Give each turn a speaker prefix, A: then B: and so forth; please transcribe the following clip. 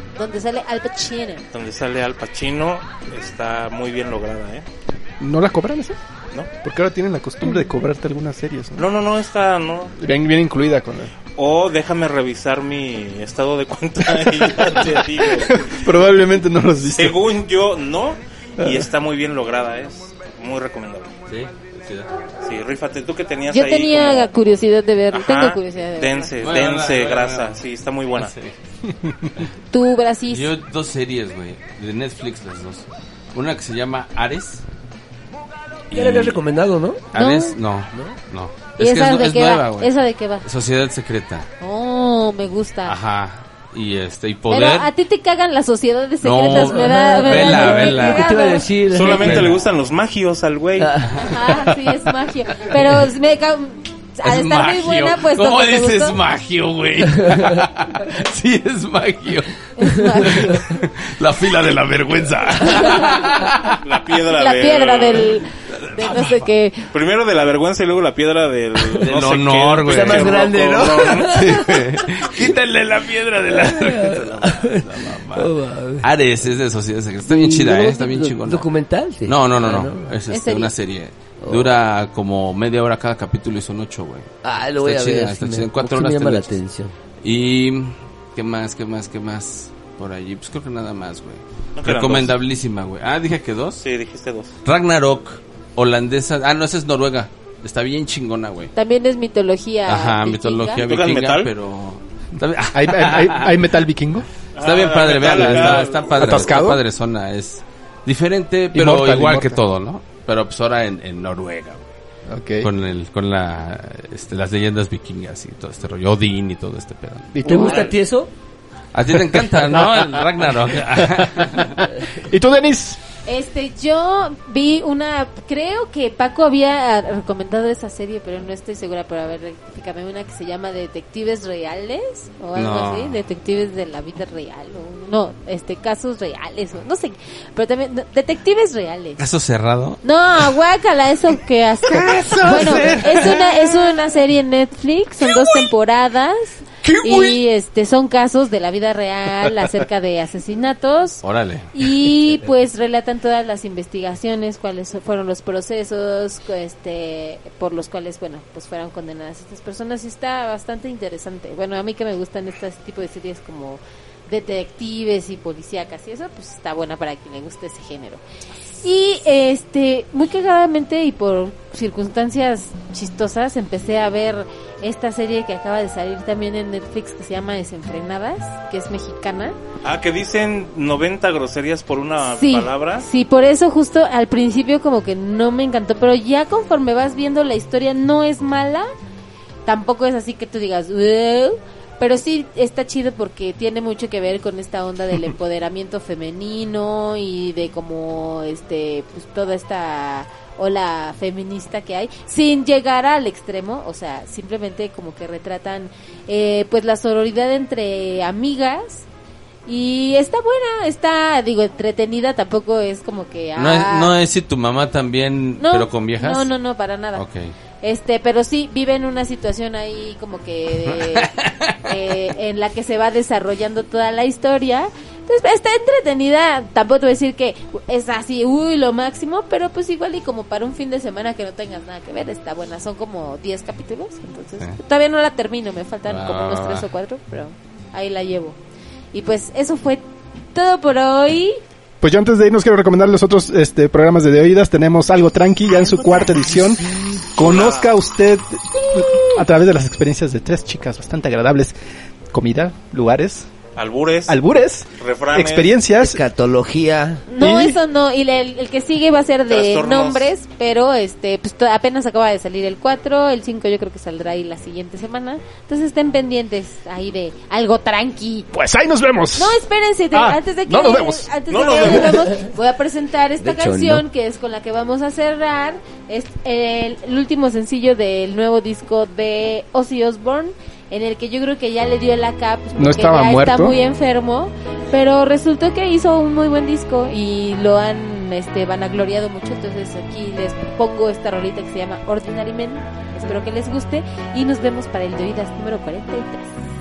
A: Donde sale Al Pacino.
B: donde sale Al Pacino, está muy bien lograda, ¿eh?
C: ¿No la cobran esa?
B: ¿No?
C: Porque ahora tienen la costumbre de cobrarte algunas series, ¿no?
B: No, no, no, esta no.
C: Bien, bien incluida con la...
B: O déjame revisar mi estado de cuenta y ya te digo.
D: Probablemente no los viste.
B: Según yo, no. Y está muy bien lograda, ¿eh? es muy recomendable.
E: Sí,
B: Sí, rífate, tú que tenías
A: Yo
B: ahí
A: tenía
B: como-
A: la curiosidad de ver,
B: Ajá,
A: tengo curiosidad de ver.
B: Dense,
E: Bueno,
B: dense,
E: bueno, bueno,
B: grasa.
E: bueno.
B: Sí, está muy buena.
A: Tú, Brasis,
E: Yo dos series, güey, de Netflix las dos. Una que se llama Ares.
F: Ya la habías recomendado, ¿no?
E: Ares, no, no.
A: ¿Y
E: Es que
A: esa
E: es,
A: de
E: es
A: qué va?
E: nueva, güey.
A: ¿Esa de qué va?
E: Sociedad secreta.
A: oh, me gusta.
E: Ajá. Y este y
A: Pero
E: poder.
A: a ti te cagan las sociedades
E: No,
A: secretas, me da- me da-
E: vela,
A: me
E: vela.
A: caga.
F: ¿Qué te iba a decir?
B: Solamente
E: Vela.
B: le gustan los magios al güey.
A: Ah. Ajá, sí, es magia. Pero me ca- ha de
E: Es
A: estar muy
E: magio.
A: buena, pues.
E: ¿Cómo
A: como te
E: dices
A: gustó.
E: magio, güey? sí, es magio. la fila de la vergüenza.
B: La piedra
A: La
B: del-
A: piedra del. de no sé qué.
B: Primero de la vergüenza y luego la piedra del.
E: Del
B: no sé
E: honor,
B: qué,
E: güey.
B: qué
F: Está más
B: roco,
F: grande, ¿no?
E: Quítale la piedra de la vergüenza. La mamá. Ares es de sociedad secreta. Está bien chida, ¿eh? Está bien chingona.
F: ¿Documental? Sí.
E: No, no, no,
F: Ah,
E: no. Es, este,
A: serie.
E: una serie. Oh. Dura como media hora cada capítulo y son ocho, güey.
F: Ah, lo voy
E: Está
F: a ver.
E: chida,
F: sí
E: está
F: me-
E: chida. En cuatro
F: sí
E: horas
F: me llama
E: te la
F: la
E: echas.
F: atención.
E: Y qué más, qué más, qué más por allí. Pues creo que nada más, güey.
B: No quedan
E: Recomendabilísima, güey. Ah, dije que dos.
B: Sí, dijiste dos.
E: Ragnarok, holandesa. Ah, no, esa es Noruega. Está bien chingona, güey.
A: También es mitología.
E: Ajá,
A: vikinga.
E: mitología
B: ¿Tocan
E: vikinga,
B: metal?
E: pero está bien, Ah,
C: ¿Hay, hay, hay- hay metal vikingo?
E: está bien
B: Ah,
E: padre,
B: metal,
E: veanla, está,
B: metal.
E: está padre,
C: ¿Atascado?
E: está padrezona, es diferente, pero
C: Inmortal,
E: igual
C: inmortal.
E: que todo, ¿no? Pero pues ahora en, en Noruega, güey.
C: Ok.
E: con el con la este, las leyendas vikingas y todo este rollo Odín y todo este pedo.
F: ¿Y te gusta a ti eso?
E: A ti te encanta, ¿no? El Ragnarok.
C: ¿Y tú, Denis?
A: Este, yo vi una. Creo que Paco había ah, recomendado esa serie, pero no estoy segura. Pero a ver, rectifícame una que se llama Detectives Reales o algo
E: No.
A: así. Detectives de la vida real. O, no, este, casos reales. O, no sé. Pero también. no, detectives Reales.
E: Caso cerrado.
A: No, guácala, eso que asco. bueno, es una, es una serie en Netflix, son dos temporadas. Y este son casos de la vida real acerca de asesinatos.
E: Órale.
A: Y pues relatan todas las investigaciones, cuáles fueron los procesos este, por los cuales, bueno, pues fueron condenadas estas personas. Y está bastante interesante. Bueno, a mí que me gustan este tipo de series como detectives y policíacas y eso, pues está buena para quien le guste ese género. Y este, muy cagadamente y por circunstancias chistosas, empecé a ver esta serie que acaba de salir también en Netflix que se llama Desenfrenadas, que es mexicana.
B: Ah, que dicen 90 groserías por una palabra.
A: Sí, por eso justo al principio como que no me encantó, pero ya conforme vas viendo la historia no es mala, tampoco es así que tú digas, "Wow", pero sí está chido porque tiene mucho que ver con esta onda del empoderamiento femenino y de como este pues toda esta ola feminista que hay sin llegar al extremo, o sea, simplemente como que retratan eh, pues la sororidad entre amigas y está buena, está, digo, entretenida, tampoco es como que...
E: No es,
A: ah,
E: no es si tu mamá también,
A: no,
E: pero con viejas.
A: No, no, no, para nada.
E: Ok.
A: Este, pero sí, vive en una situación ahí como que... eh, en la que se va desarrollando toda la historia. Entonces, está entretenida, tampoco te voy a decir que es así, uy, lo máximo, pero pues igual y como para un fin de semana que no tengas nada que ver, está buena. Son como 10 capítulos, entonces
E: Sí.
A: todavía no la termino, me faltan
E: Ah,
A: como unos
E: va,
A: 3
E: va.
A: o 4, pero ahí la llevo. Y pues eso fue todo por hoy.
C: Pues yo antes de irnos quiero recomendar los otros este, programas de, de oídas. Tenemos Algo Tranqui ya en su cuarta edición. Conozca usted a través de las experiencias de tres chicas bastante agradables. Comida, lugares,
B: Albures,
C: albures,
B: refranes.
C: experiencias.
F: Escatología.
A: No,
C: ¿Y?
A: eso no. Y le- el, el que sigue va a ser de
B: Trastornos.
A: nombres, pero este pues, to- apenas acaba de salir el 4, el 5 yo creo que saldrá ahí la siguiente semana. Entonces estén pendientes ahí de algo tranqui.
C: Pues ahí nos vemos.
A: No, espérense, te-
C: Ah,
A: antes de que
C: no nos vemos.
A: antes
B: No
A: de
B: nos
A: que
B: vemos.
A: nos vemos, voy a presentar esta
F: De hecho,
A: canción
F: no.
A: que es con la que vamos a cerrar es el, el último sencillo del nuevo disco de Ozzy Osbourne en el que yo creo que ya le dio la cap pues,
C: ¿No
A: porque
C: estaba
A: ya
C: muerto?
A: está muy enfermo, pero resultó que hizo un muy buen disco y lo han este vanagloriado mucho, entonces aquí les pongo esta rolita que se llama Ordinary Men. Espero que les guste y nos vemos para el de oídas número 43.